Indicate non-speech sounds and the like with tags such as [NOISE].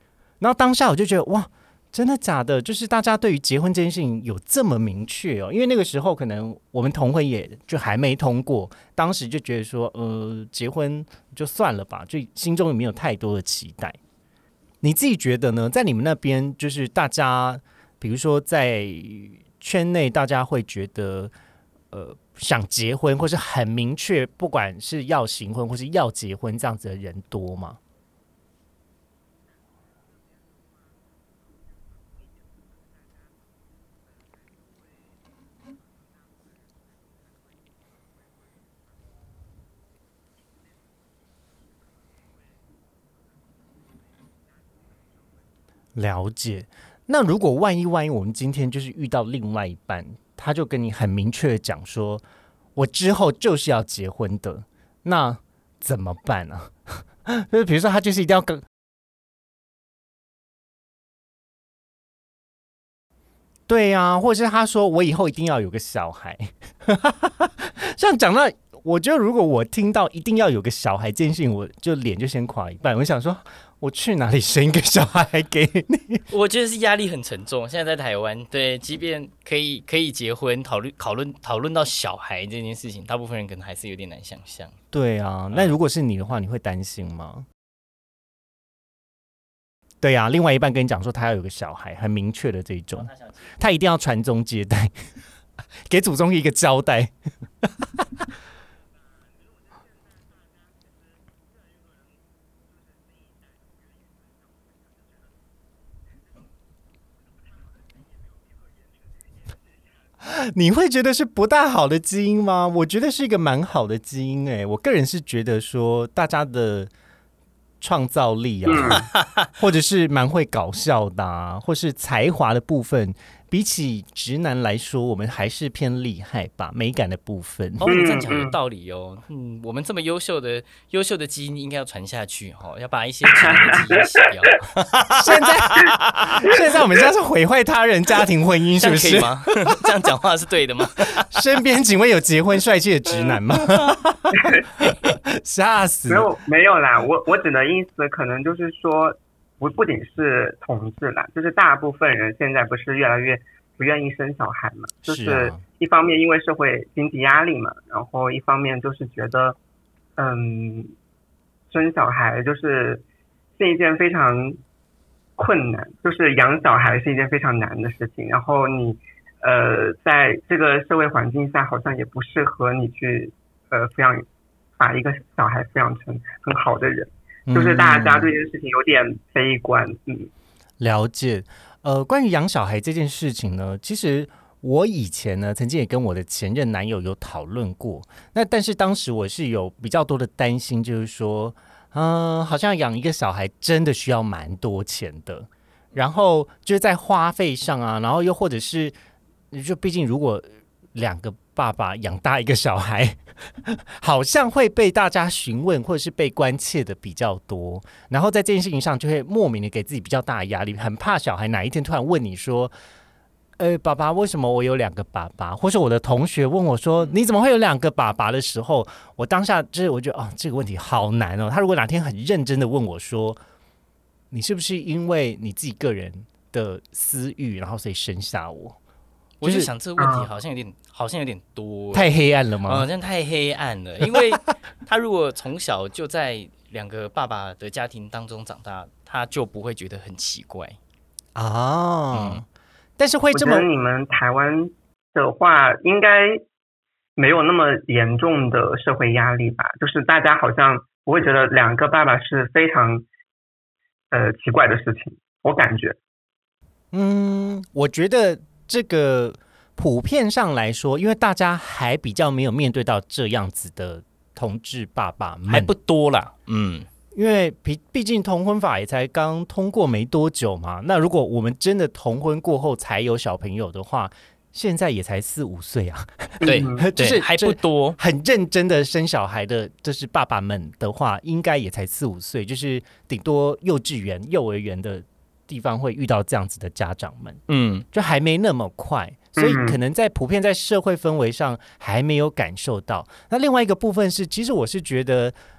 然后当下我就觉得哇，真的假的？就是大家对于结婚这件事情有这么明确哦？因为那个时候可能我们同婚也就还没通过，当时就觉得说，呃，结婚就算了吧，就心中也没有太多的期待。你自己觉得呢？在你们那边，就是大家，比如说在圈内，大家会觉得，呃，想结婚或是很明确，不管是要行婚或是要结婚这样子的人多吗？了解。那如果万一万一我们今天就是遇到另外一半，他就跟你很明确的讲说，我之后就是要结婚的，那怎么办呢、啊？ [LAUGHS] 就是比如说他就是一定要跟。对呀、或者是他说我以后一定要有个小孩， [LAUGHS] 像讲到，我觉得如果我听到一定要有个小孩这件事情，我就脸就先垮一半。我想说，我去哪里生一个小孩给你？我觉得是压力很沉重。现在在台湾，对，即便可以可以结婚，讨论讨论讨论到小孩这件事情，大部分人可能还是有点难想象。对啊，那如果是你的话，你会担心吗？对啊，另外一半跟你讲说他要有个小孩，很明确的这一种，他一定要传宗接代， [LAUGHS] 给祖宗一个交代。你会觉得是不大好的基因吗？我觉得是一个蛮好的基因欸诶、我个人是觉得说大家的创造力啊，或者是蛮会搞笑的、啊，或是才华的部分，比起直男来说，我们还是偏厉害吧，美感的部分。哦，你这样讲有道理哦。嗯，我们这么优秀的优秀的基因应该要传下去哦，要把一些基因的基因洗掉，现 [LAUGHS] 在现在我们现在是毁坏他人家庭婚姻，这 [LAUGHS] 是样不可以是？吗？ [LAUGHS] 这样讲话是对 [LAUGHS] 的吗？身边仅会有结婚帅气的直男 [LAUGHS] 吗？ [LAUGHS] 吓死没！有没有啦，我我指的意思可能就是说，不不仅是同志啦，就是大部分人现在不是越来越不愿意生小孩嘛，就是啊是一方面因为社会经济压力嘛，然后一方面就是觉得，嗯，生小孩就是是一件非常困难，就是养小孩是一件非常难的事情，然后你。呃，在这个社会环境下，好像也不适合你去呃抚养把一个小孩抚养成很好的人，就是大嗯家对这件事情有点悲观，嗯，了解。呃，关于养小孩这件事情呢，其实我以前呢，曾经也跟我的前任男友有讨论过。那但是当时我是有比较多的担心，就是说，嗯、好像养一个小孩真的需要蛮多钱的，然后就是在花费上啊，然后又或者是，就毕竟如果两个爸爸养大一个小孩， [LAUGHS] 好像会被大家询问或者是被关切的比较多。然后在这件事情上就会莫名的给自己比较大的压力，很怕小孩哪一天突然问你说：“呃，爸爸，为什么我有两个爸爸？”或是我的同学问我说：“你怎么会有两个爸爸？”的时候，我当下就是我觉得哦，这个问题好难哦。他如果哪天很认真的问我说：“你是不是因为你自己个人的私欲，然后所以生下我我就嗯就是想这个问题好像有点好像有点多？”欸，太黑暗了吗？好像太黑暗了。因为他如果从小就在两个爸爸的家庭当中长大，他就不会觉得很奇怪。啊，嗯但是会我这觉么得你们台湾的话应该没有那么严重的社会压力吧，就是大家好像不会觉得两个爸爸是非常呃奇怪的事情，我感觉，嗯，我觉得这个普遍上来说，因为大家还比较没有面对到这样子的同志爸爸们，还不多啦，嗯，因为毕毕竟同婚法也才刚通过没多久嘛。那如果我们真的同婚过后才有小朋友的话，现在也才四五岁啊， [LAUGHS] 对嗯就对是还不这多，很认真的生小孩的，就是爸爸们的话，应该也才四五岁，就是顶多幼稚园、幼儿园的地方会遇到这样子的家长们，嗯，就还没那么快，所以嗯可能在普遍在社会氛围上还没有感受到。那另外一个部分是，其实我是觉得，